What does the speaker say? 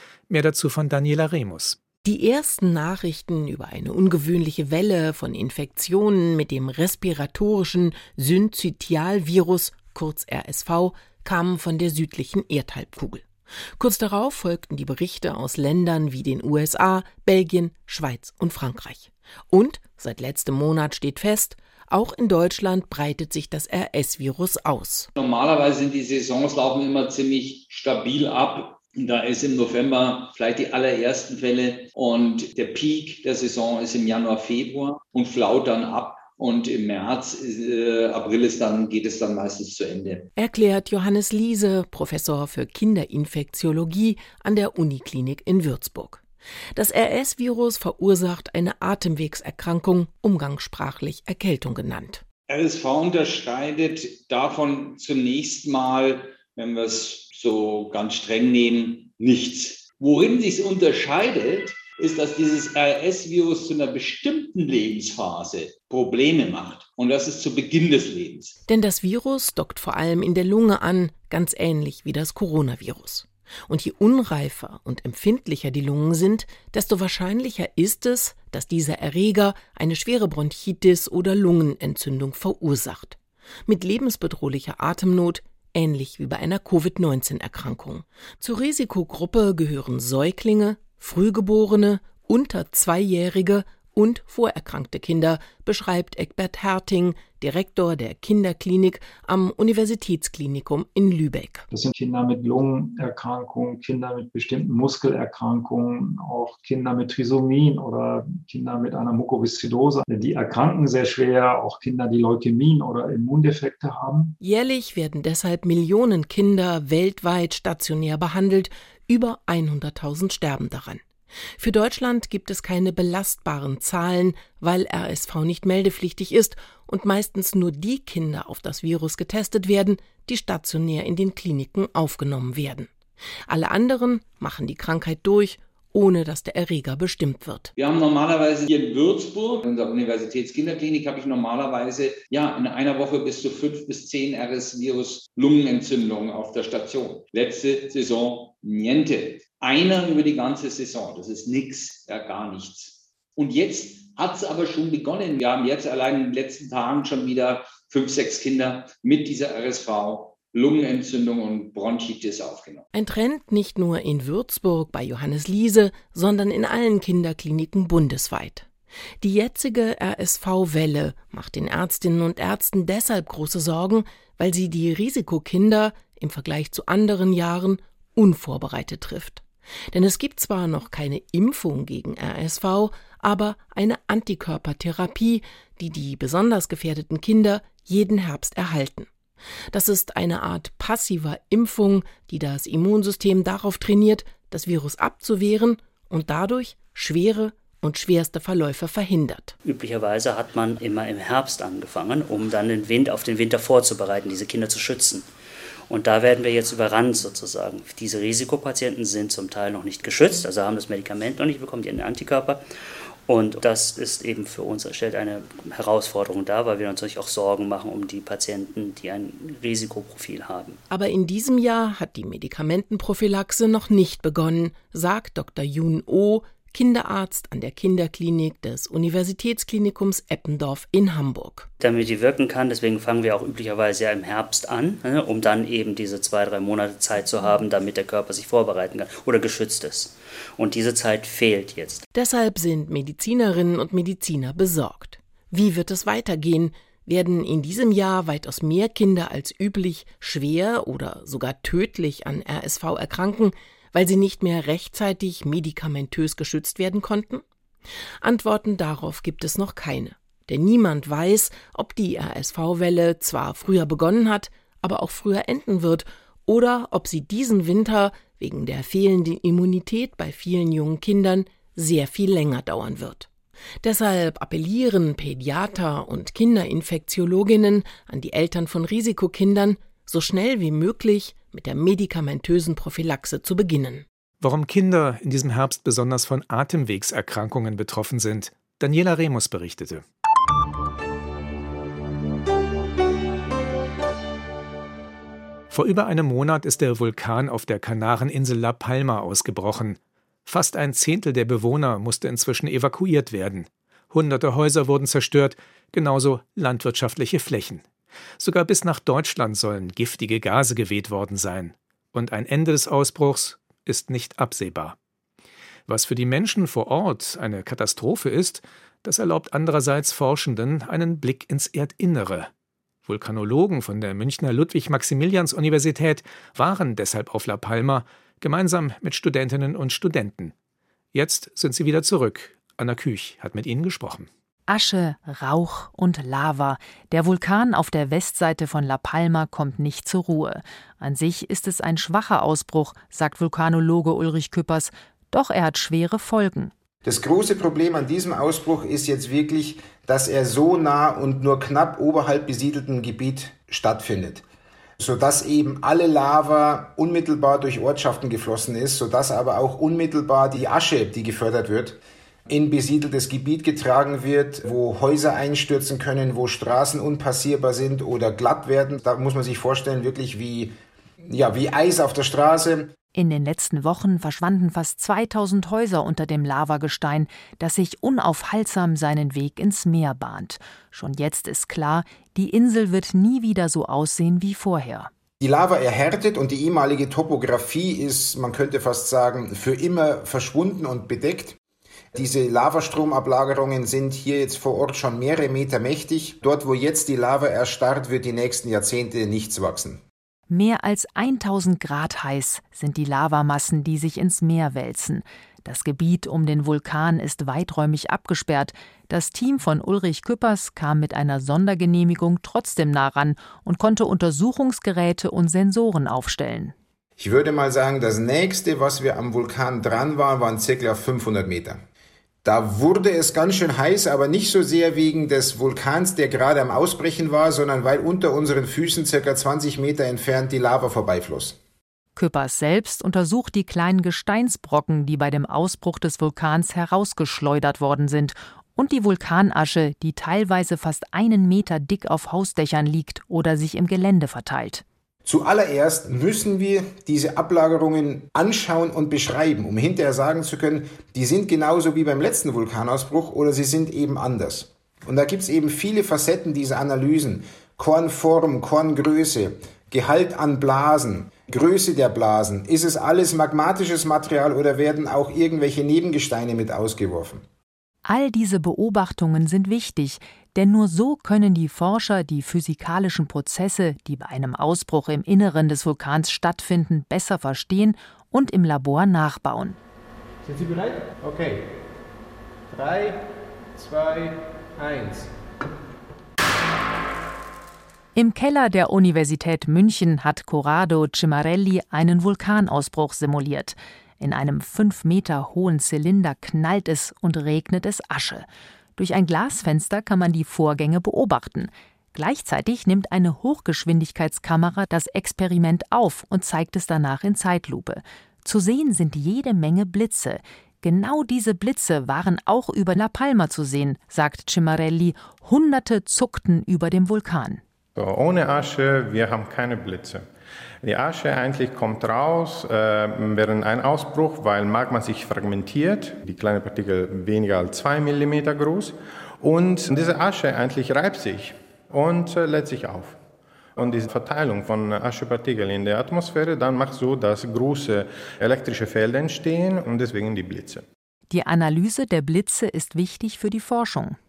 Mehr dazu von Daniela Remus. Die ersten Nachrichten über eine ungewöhnliche Welle von Infektionen mit dem respiratorischen Synzytialvirus, kurz RSV, kamen von der südlichen Erdhalbkugel. Kurz darauf folgten die Berichte aus Ländern wie den USA, Belgien, Schweiz und Frankreich. Und seit letztem Monat steht fest, auch in Deutschland breitet sich das RS-Virus aus. Normalerweise sind die Saisons laufen immer ziemlich stabil ab. Da ist im November vielleicht die allerersten Fälle und der Peak der Saison ist im Januar, Februar und flaut dann ab und im März, äh, April ist dann, geht es dann meistens zu Ende. Erklärt Johannes Liese, Professor für Kinderinfektiologie an der Uniklinik in Würzburg. Das RS-Virus verursacht eine Atemwegserkrankung, umgangssprachlich Erkältung genannt. RSV unterscheidet davon zunächst mal, wenn wir es so ganz streng nehmen, nichts. Worin sich unterscheidet, ist, dass dieses RS-Virus zu einer bestimmten Lebensphase Probleme macht. Und das ist zu Beginn des Lebens. Denn das Virus dockt vor allem in der Lunge an, ganz ähnlich wie das Coronavirus. Und je unreifer und empfindlicher die Lungen sind, desto wahrscheinlicher ist es, dass dieser Erreger eine schwere Bronchitis oder Lungenentzündung verursacht. Mit lebensbedrohlicher Atemnot, ähnlich wie bei einer Covid-19-Erkrankung. Zur Risikogruppe gehören Säuglinge, Frühgeborene, unter Zweijährige und vorerkrankte Kinder, beschreibt Egbert Herting, Direktor der Kinderklinik am Universitätsklinikum in Lübeck. Das sind Kinder mit Lungenerkrankungen, Kinder mit bestimmten Muskelerkrankungen, auch Kinder mit Trisomien oder Kinder mit einer Mukoviszidose. Die erkranken sehr schwer, auch Kinder, die Leukämien oder Immundefekte haben. Jährlich werden deshalb Millionen Kinder weltweit stationär behandelt, über 100.000 sterben daran. Für Deutschland gibt es keine belastbaren Zahlen, weil RSV nicht meldepflichtig ist und meistens nur die Kinder auf das Virus getestet werden, die stationär in den Kliniken aufgenommen werden. Alle anderen machen die Krankheit durch ohne dass der Erreger bestimmt wird. Wir haben normalerweise hier in Würzburg, in der Universitätskinderklinik, habe ich normalerweise ja in einer Woche bis zu fünf bis zehn RS-Virus-Lungenentzündungen auf der Station. Letzte Saison niente. Einer über die ganze Saison. Das ist nichts, ja gar nichts. Und jetzt hat es aber schon begonnen. Wir haben jetzt allein in den letzten Tagen schon wieder fünf, sechs Kinder mit dieser RSV Lungenentzündung und Bronchitis aufgenommen. Ein Trend nicht nur in Würzburg bei Johannes Liese, sondern in allen Kinderkliniken bundesweit. Die jetzige RSV-Welle macht den Ärztinnen und Ärzten deshalb große Sorgen, weil sie die Risikokinder im Vergleich zu anderen Jahren unvorbereitet trifft. Denn es gibt zwar noch keine Impfung gegen RSV, aber eine Antikörpertherapie, die die besonders gefährdeten Kinder jeden Herbst erhalten. Das ist eine Art passiver Impfung, die das Immunsystem darauf trainiert, das Virus abzuwehren und dadurch schwere und schwerste Verläufe verhindert. Üblicherweise hat man immer im Herbst angefangen, um dann den Wind auf den Winter vorzubereiten, diese Kinder zu schützen. Und da werden wir jetzt überrannt sozusagen. Diese Risikopatienten sind zum Teil noch nicht geschützt, also haben das Medikament noch nicht bekommen, die Antikörper. Und das ist eben für uns, stellt eine Herausforderung dar, weil wir uns natürlich auch Sorgen machen um die Patienten, die ein Risikoprofil haben. Aber in diesem Jahr hat die Medikamentenprophylaxe noch nicht begonnen, sagt Dr. Jun Oh, Kinderarzt an der Kinderklinik des Universitätsklinikums Eppendorf in Hamburg. Damit die wirken kann, deswegen fangen wir auch üblicherweise ja im Herbst an, ne, um dann eben diese zwei, drei Monate Zeit zu haben, damit der Körper sich vorbereiten kann oder geschützt ist. Und diese Zeit fehlt jetzt. Deshalb sind Medizinerinnen und Mediziner besorgt. Wie wird es weitergehen? Werden in diesem Jahr weitaus mehr Kinder als üblich schwer oder sogar tödlich an RSV erkranken, weil sie nicht mehr rechtzeitig medikamentös geschützt werden konnten? Antworten darauf gibt es noch keine. Denn niemand weiß, ob die RSV-Welle zwar früher begonnen hat, aber auch früher enden wird, oder ob sie diesen Winter wegen der fehlenden Immunität bei vielen jungen Kindern sehr viel länger dauern wird. Deshalb appellieren Pädiater und Kinderinfektiologinnen an die Eltern von Risikokindern, so schnell wie möglich mit der medikamentösen Prophylaxe zu beginnen. Warum Kinder in diesem Herbst besonders von Atemwegserkrankungen betroffen sind, Daniela Remus berichtete. Vor über einem Monat ist der Vulkan auf der Kanareninsel La Palma ausgebrochen. Fast ein Zehntel der Bewohner musste inzwischen evakuiert werden. Hunderte Häuser wurden zerstört, genauso landwirtschaftliche Flächen. Sogar bis nach Deutschland sollen giftige Gase geweht worden sein. Und ein Ende des Ausbruchs ist nicht absehbar. Was für die Menschen vor Ort eine Katastrophe ist, das erlaubt andererseits Forschenden einen Blick ins Erdinnere. Vulkanologen von der Münchner Ludwig-Maximilians-Universität waren deshalb auf La Palma, gemeinsam mit Studentinnen und Studenten. Jetzt sind sie wieder zurück. Anna Küch hat mit ihnen gesprochen. Asche, Rauch und Lava. Der Vulkan auf der Westseite von La Palma kommt nicht zur Ruhe. An sich ist es ein schwacher Ausbruch, sagt Vulkanologe Ulrich Küppers, doch er hat schwere Folgen. Das große Problem an diesem Ausbruch ist jetzt wirklich, dass er so nah und nur knapp oberhalb besiedelten Gebiet stattfindet sodass eben alle Lava unmittelbar durch Ortschaften geflossen ist, sodass aber auch unmittelbar die Asche, die gefördert wird, in besiedeltes Gebiet getragen wird, wo Häuser einstürzen können, wo Straßen unpassierbar sind oder glatt werden. Da muss man sich vorstellen, wirklich wie, ja, wie Eis auf der Straße. In den letzten Wochen verschwanden fast 2000 Häuser unter dem Lavagestein, das sich unaufhaltsam seinen Weg ins Meer bahnt. Schon jetzt ist klar, die Insel wird nie wieder so aussehen wie vorher. Die Lava erhärtet und die ehemalige Topographie ist, man könnte fast sagen, für immer verschwunden und bedeckt. Diese Lavastromablagerungen sind hier jetzt vor Ort schon mehrere Meter mächtig. Dort, wo jetzt die Lava erstarrt, wird die nächsten Jahrzehnte nichts wachsen. Mehr als 1000 Grad heiß sind die Lavamassen, die sich ins Meer wälzen. Das Gebiet um den Vulkan ist weiträumig abgesperrt. Das Team von Ulrich Küppers kam mit einer Sondergenehmigung trotzdem nah ran und konnte Untersuchungsgeräte und Sensoren aufstellen. Ich würde mal sagen, das nächste, was wir am Vulkan dran waren, waren ca. 500 Meter. Da wurde es ganz schön heiß, aber nicht so sehr wegen des Vulkans, der gerade am Ausbrechen war, sondern weil unter unseren Füßen circa 20 Meter entfernt die Lava vorbeifloss. Küppers selbst untersucht die kleinen Gesteinsbrocken, die bei dem Ausbruch des Vulkans herausgeschleudert worden sind, und die Vulkanasche, die teilweise fast einen Meter dick auf Hausdächern liegt oder sich im Gelände verteilt. Zuallererst müssen wir diese Ablagerungen anschauen und beschreiben, um hinterher sagen zu können, die sind genauso wie beim letzten Vulkanausbruch oder sie sind eben anders. Und da gibt es eben viele Facetten dieser Analysen. Kornform, Korngröße, Gehalt an Blasen, Größe der Blasen. Ist es alles magmatisches Material oder werden auch irgendwelche Nebengesteine mit ausgeworfen? All diese Beobachtungen sind wichtig, denn nur so können die Forscher die physikalischen Prozesse, die bei einem Ausbruch im Inneren des Vulkans stattfinden, besser verstehen und im Labor nachbauen. Sind Sie bereit? Okay. Drei, zwei, eins. Im Keller der Universität München hat Corrado Cimarelli einen Vulkanausbruch simuliert. In einem fünf Meter hohen Zylinder knallt es und regnet es Asche. Durch ein Glasfenster kann man die Vorgänge beobachten. Gleichzeitig nimmt eine Hochgeschwindigkeitskamera das Experiment auf und zeigt es danach in Zeitlupe. Zu sehen sind jede Menge Blitze. Genau diese Blitze waren auch über La Palma zu sehen, sagt Cimarelli. Hunderte zuckten über dem Vulkan. Ohne Asche, wir haben keine Blitze. Die Asche eigentlich kommt raus äh, während ein Ausbruch, weil Magma sich fragmentiert, die kleinen Partikel weniger als zwei Millimeter groß. Und diese Asche eigentlich reibt sich und äh, lädt sich auf. Und diese Verteilung von Aschepartikeln in der Atmosphäre dann macht so, dass große elektrische Felder entstehen und deswegen die Blitze. Die Analyse der Blitze ist wichtig für die Forschung.